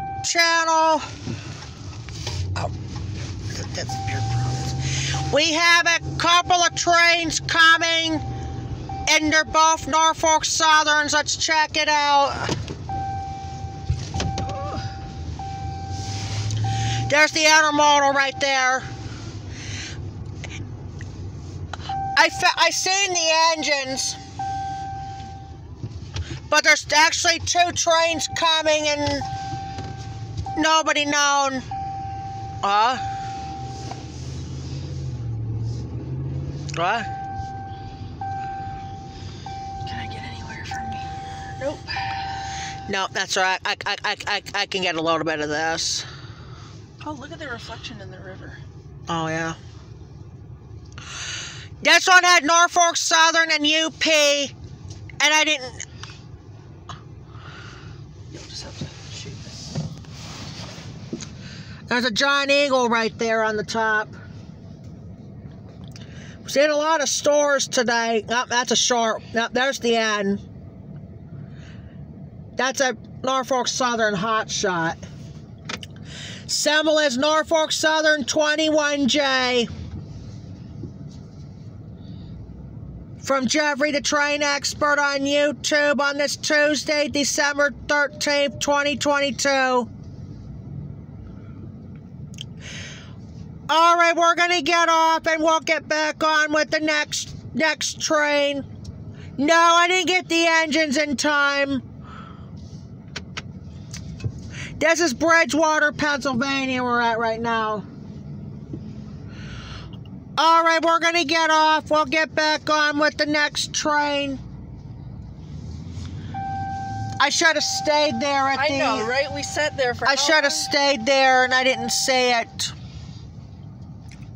channel. Oh, that's. We have a couple of trains coming, and they're both Norfolk Southerns. Let's check it out. There's the intermodal right there. I, I seen the engines. But there's actually two trains coming and nobody known. Uh? What? Can I get anywhere from me? Nope. No, that's right. I, I, I, I, I can get a little bit of this. Oh, look at the reflection in the river. Oh, yeah. This one had Norfolk Southern and UP, and I didn't. Just have to shoot this. There's a giant eagle right there on the top. Seen a lot of stores today. Oh, that's a sharp. Oh, there's the end. That's a Norfolk Southern hot shot. Symbol is Norfolk Southern 21J. From Jeffrey the Train Expert on YouTube on this Tuesday, December 13th, 2022. All right, we're going to get off and we'll get back on with the next next train. No, I didn't get the engines in time. This is Bridgewater, Pennsylvania we're at right now. All right, we're going to get off. We'll get back on with the next train. I should have stayed there at I the... know, right? We sat there for I should have stayed there and I didn't say it.